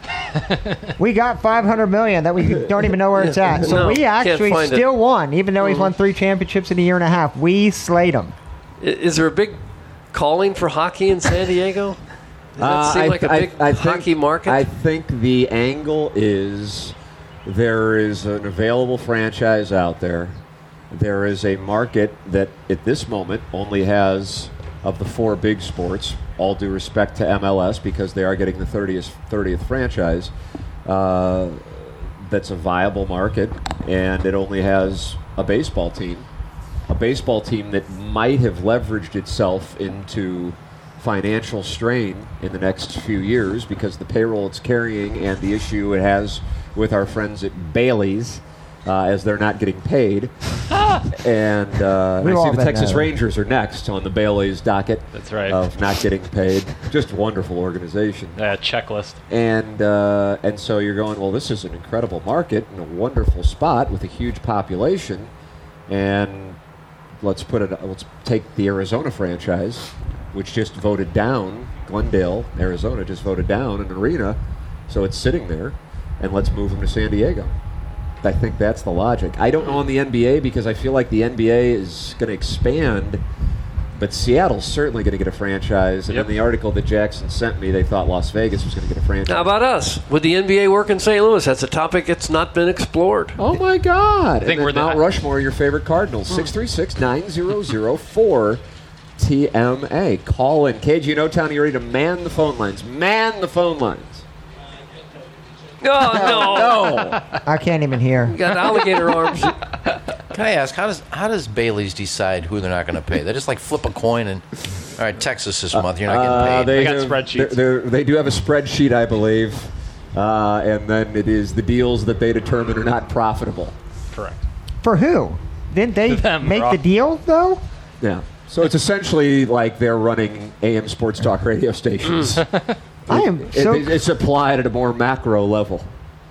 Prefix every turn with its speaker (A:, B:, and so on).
A: we got 500 million that we don't even know where it's at. So
B: No,
A: we
B: can't
A: actually
B: find it.
A: still won, even though he's won three championships in a year and a half. We slayed him.
B: I- Is there a big calling for hockey in San Diego? Does that
C: Uh,
B: seem
C: I-
B: like a
C: I-
B: big
C: I think-
B: hockey market?
C: I think the angle is there is an available franchise out there. There is a market that at this moment only has of the four big sports. All due respect to MLS because they are getting the 30th 30th franchise. Uh, that's a viable market, and it only has a baseball team. A baseball team that might have leveraged itself into financial strain in the next few years because the payroll it's carrying and the issue it has with our friends at Bailey's uh, as they're not getting paid. and uh,
A: We've
C: I
A: all
C: see the
A: been
C: Texas
A: there.
C: Rangers are next on the Bailey's docket
D: That's right.
C: of not getting paid. Just a wonderful organization
D: Uh, checklist.
C: and uh, and so you're going, well, this is an incredible market and a wonderful spot with a huge population, and let's put it, let's take the Arizona franchise, which just voted down Glendale, Arizona, just voted down an arena, so it's sitting there, and let's move them to San Diego. I think that's the logic. I don't know on the NBA because I feel like the NBA is going to expand. But Seattle's certainly going to get a franchise. And
D: Yep.
C: in the article that Jackson sent me, they thought Las Vegas was going to get a franchise.
B: How about us? Would the NBA work in St. Louis? That's a topic that's not been explored.
C: Oh my God! I
D: think we're the- Hmm.
C: Mount Rushmore, your favorite Cardinals, six three six nine zero zero four. TMA. Call in. KG No Town, you ready to man the phone lines. Man the phone lines.
B: Oh, no.
C: Oh.
A: I can't even hear.
B: You got alligator arms.
E: Can I ask how does how does Bailey's decide who they're not going to pay? They just like flip a coin and all right, Texas this month you're not
C: Uh,
E: getting
C: they,
E: paid.
D: I got
C: have-
D: spreadsheets.
C: they're- they're- they do have a spreadsheet, I believe. Uh, and then it is the deals that they determine are not profitable.
D: Correct.
A: For who? Didn't they
D: Them,
A: make
D: bro.
A: the deal, though?
C: Yeah. So it's essentially like they're running AM sports talk radio stations.
A: I am
C: It-
A: so.
C: it- it's applied at a more macro level.